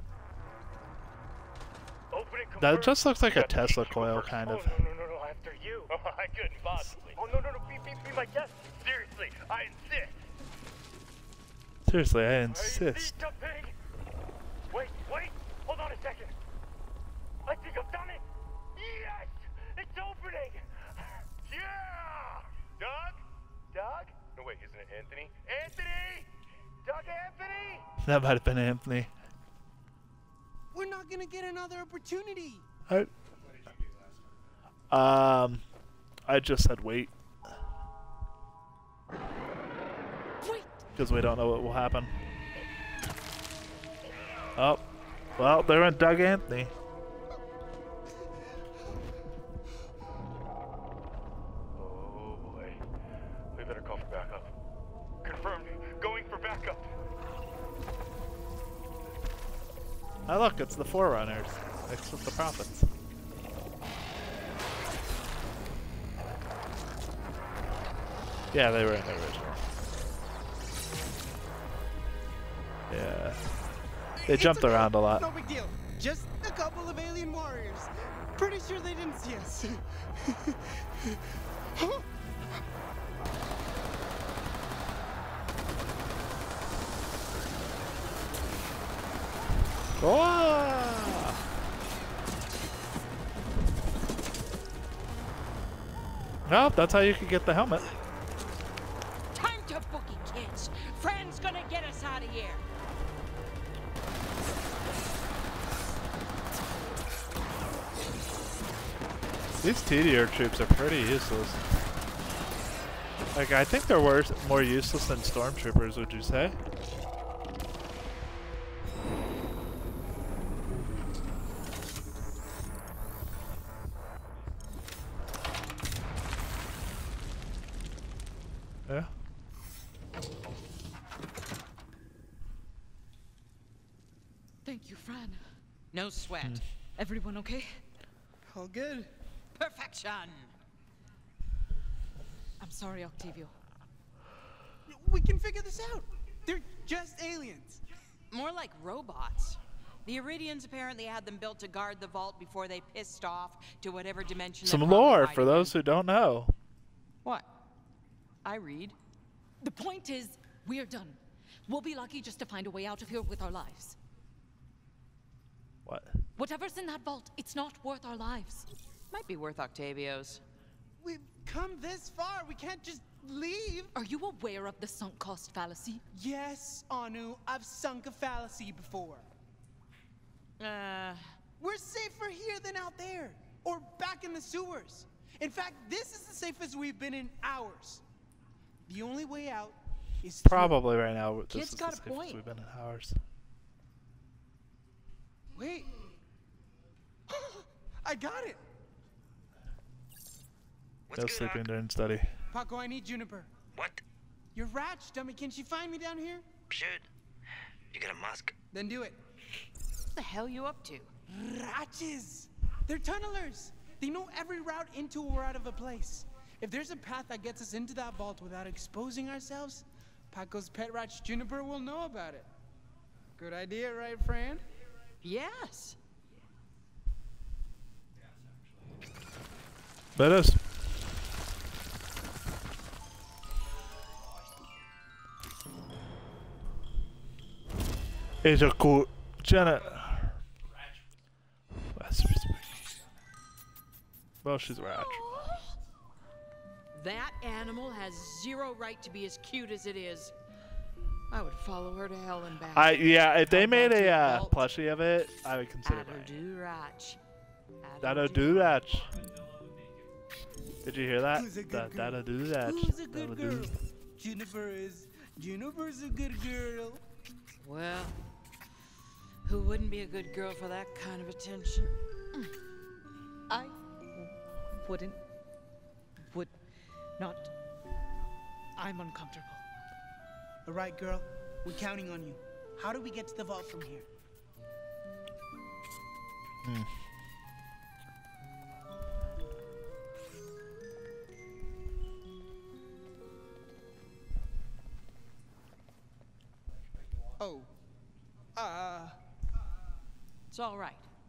Opening confirmed. That just looks like a Tesla coil, first. kind oh, of. No, no, no, no, after you. Oh, I couldn't possibly. Oh, no, no, no, be, be, be my guest. Seriously, I insist. Seriously, I I insist. insist, Pig. Wait, wait, hold on a second. I think I've done it. Yes, it's opening. Yeah. Doug? Doug? No, wait, isn't it Anthony? Anthony! Doug Anthony! That might have been Anthony. We're not gonna get another opportunity. I, um, I just said wait Wait! because we don't know what will happen. Oh, well, there went Doug Anthony. Look, it's the Forerunners mixed with the Prophets. Yeah, they were in the original. Yeah. They It's jumped okay. around a lot. No big deal. Just a couple of alien warriors. Pretty sure they didn't see us. Huh? Oh! Nope, that's how you could get the helmet. Time to boogie, kids. Friend's gonna get us out of here. These Tediore troops are pretty useless. Like, I think they're worse, more useless than stormtroopers, would you say? Sorry, Octavio. We can figure this out. They're just aliens. More like robots. The Eridians apparently had them built to guard the vault before they pissed off to whatever dimension. they're Some lore for those who don't know. What? I read. The point is, we're done. We'll be lucky just to find a way out of here with our lives. What? Whatever's in that vault, it's not worth our lives. Might be worth Octavio's. We've come this far. We can't just leave. Are you aware of the sunk cost fallacy? Yes, Anu, I've sunk a fallacy before. Uh, We're safer here than out there, or back in the sewers. In fact, this is the safest we've been in hours. The only way out is through- Probably right now. This Kid's is got the a point. we've been in hours. Wait. I got it. No sleeping during study. Paco, I need Juniper. What? Your Ratch, dummy. Can she find me down here? Shoot. You got a mask. Then do it. what the hell are you up to? Ratches! They're tunnelers. They know every route into or out of a place. If there's a path that gets us into that vault without exposing ourselves, Paco's pet Ratch Juniper will know about it. Good idea, right, Fran? Yes. But us. It's a cool Janet. Well, she's a rat. That animal has zero right to be as cute as it is. I would follow her to hell and back. I yeah, if they How made a uh, plushie of it, I would consider That'll do, Ratch. That'll do that. Did you hear that? Who's a good That girl? that'll do that. Who's a That'll good do. girl? Juniper is. Juniper's a good girl. Well, who wouldn't be a good girl for that kind of attention? I wouldn't. Would not. I'm uncomfortable. All right, girl. We're counting on you. How do we get to the vault from here? Hmm. It's all right.